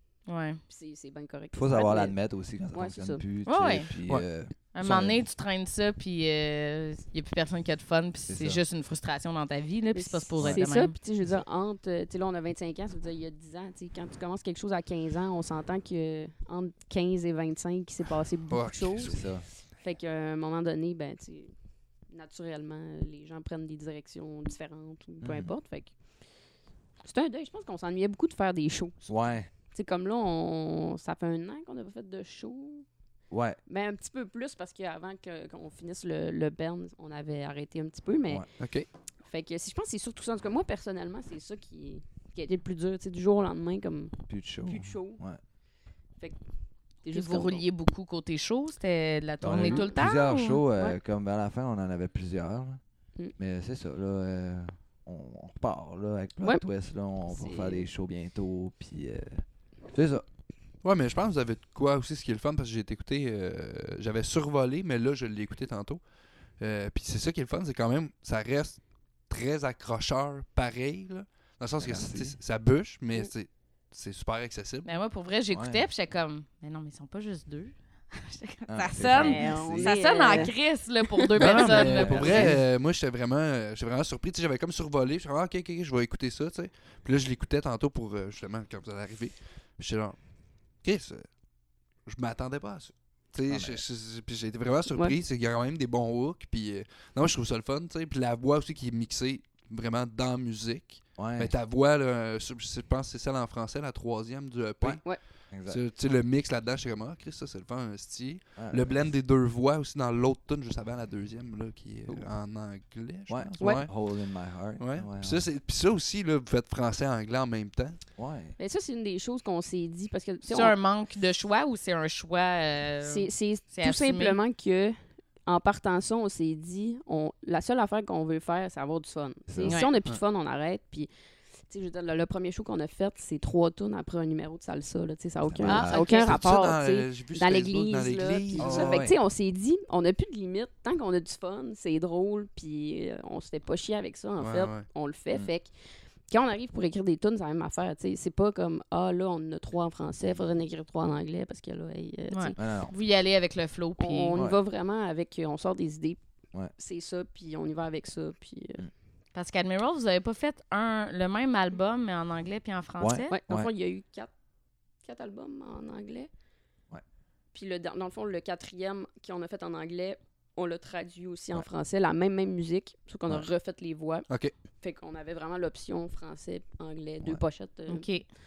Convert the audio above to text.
Ouais. c'est, c'est bien correct. Faut savoir l'admettre aussi quand ça Ouais, c'est fonctionne ça. plus. tu Ouais, sais, ouais. Puis, Ouais. euh, À un Ça, moment on- donné, tu traînes ça, puis il n'y a plus personne qui a de fun, puis C'est c'est ça. juste une frustration dans ta vie, là, puis c'est pas supposé C'est être de ça. même. Puis, tu sais, je veux dire, entre. euh, Tu sais, là, on a 25 ans, ça veut dire il y a 10 ans. Tu sais, quand tu commences quelque chose à 15 ans, on s'entend que entre 15 et 25, il s'est passé beaucoup Ouais, de choses. c'est ça. Fait qu'à un moment donné, ben, tu sais, naturellement, les gens prennent des directions différentes ou peu Mhm. importe. Fait que. C'est un deuil. Je pense qu'on s'ennuyait beaucoup de faire des shows. Ouais, C'est comme là, on... ça fait un an qu'on n'a pas fait de show. ouais. Ben, un petit peu plus parce qu'avant que- qu'on finisse le, le band, on avait arrêté un petit peu. Mais Ouais. OK. fait que si je pense que c'est surtout ça. En tout cas, moi, personnellement, c'est ça qui, qui a été le plus dur. Tu sais, du jour au lendemain, comme Plus de show. plus de show. Oh, Ouais. Fait que t'es Puis juste vous comme- rouliez beaucoup côté show, c'était de la Ben, On a tournée eu tout le temps. Plusieurs ou- shows, euh, Ouais. comme vers la fin, on en avait plusieurs. là. Mm. Mais c'est ça, là, euh, on, on repart là, avec Plot Ouais. Twist, là, on va C'est- faire des shows bientôt, puis euh, c'est ça. Ouais, mais je pense que vous avez de quoi aussi, ce qui est le fun, parce que j'ai été écouté, euh, j'avais survolé, mais là, je l'ai écouté tantôt. Euh, Puis c'est ça qui est le fun, c'est quand même, ça reste très accrocheur, pareil, là, dans le sens que Merci. c'est- c'est- ça bûche, mais Mm. c'est c'est super accessible. Ben moi, pour vrai, j'écoutais, Ouais. puis j'étais comme, mais non, mais ils sont pas juste deux. J'étais comme, Ah, ça c'est sonne, fin, Mais on merci. ça est, sonne en euh, crise là, pour Non, deux Ben, non, personnes. mais là. pour vrai, euh, moi, j'étais vraiment, euh, j'étais vraiment surpris. Tu sais, J'avais comme survolé. Je suis vraiment, OK, OK, OK, je vais écouter ça. tu sais. Puis là, je l'écoutais tantôt pour euh, justement quand vous allez arriver. Puis j'étais genre, Chris, euh, je m'attendais pas à ça. Tu sais, Ah, je- mais- je- je- puis j'ai été vraiment surpris. c'est qu'il y a quand même des bons hooks. Puis euh, non, je trouve ça le fun. tu sais. Puis la voix aussi qui est mixée vraiment dans la musique. Ouais, Mais ta voix, là, euh, je je pense que c'est celle en français, la troisième du EP. Ouais. Tu exact. Ah. sais, tu sais, le mix là-dedans, je suis comme, ah, Chris, ça, c'est le fun, un style. Ouais, Le ouais. blend des deux voix aussi dans l'autre tune juste avant la deuxième, là, qui est Ouh. en anglais, je Ouais. pense. Ouais. Ouais. Hole in my heart. Ouais. ouais. Puis, ça, c'est- puis ça aussi, là, vous faites français-anglais en même temps. ouais. Mais Ben, ça, c'est une des choses qu'on s'est dit parce que tu sais, C'est on- un manque de choix ou c'est un choix. euh, c'est c'est c'est tout assumé. simplement que en partant ça, on s'est dit on la seule affaire qu'on veut faire, c'est avoir du fun. C'est Et vrai. Si on n'a plus Ouais. de fun, on arrête. Puis, tu sais, je veux dire, le, le premier show qu'on a fait, c'est trois tonnes après un numéro de salsa. Là, tu sais, ça n'a aucun, Ah, ça a ok. aucun C'est ça rapport. ça, dans, tu sais. j'ai vu sur dans Facebook, l'église. Dans là, puis l'église. tout Ah, ça. Fait que, ouais. tu sais, on s'est dit, on n'a plus de limite. Tant qu'on a du fun, c'est drôle, puis euh, on se fait pas chier avec ça, en Ouais, fait. ouais. On le fait. Mm. Fait que quand on arrive pour écrire des tunes, c'est la même affaire. tu sais. C'est pas comme, ah, là, on en a trois en français, faudrait en écrire trois en anglais, parce que là, hey, euh, tu sais, Ouais. Ouais, non, non. Vous y allez avec le flow. Puis... on, on Ouais. y va vraiment avec, euh, on sort des idées. Ouais. C'est ça, puis on y va avec ça, puis... euh, Parce qu'Admiral, vous avez pas fait un, le même album, mais en anglais puis en français. Ouais, dans le Ouais. fond, il y a eu quatre, quatre albums en anglais. Ouais. Puis le, dans dans le fond, le quatrième qu'on a fait en anglais, on l'a traduit aussi en Ouais. français, la même, même musique, sauf qu'on a Ouais. refait les voix. Ok. Fait qu'on avait vraiment l'option français, anglais, deux Ouais. pochettes euh, OK. qui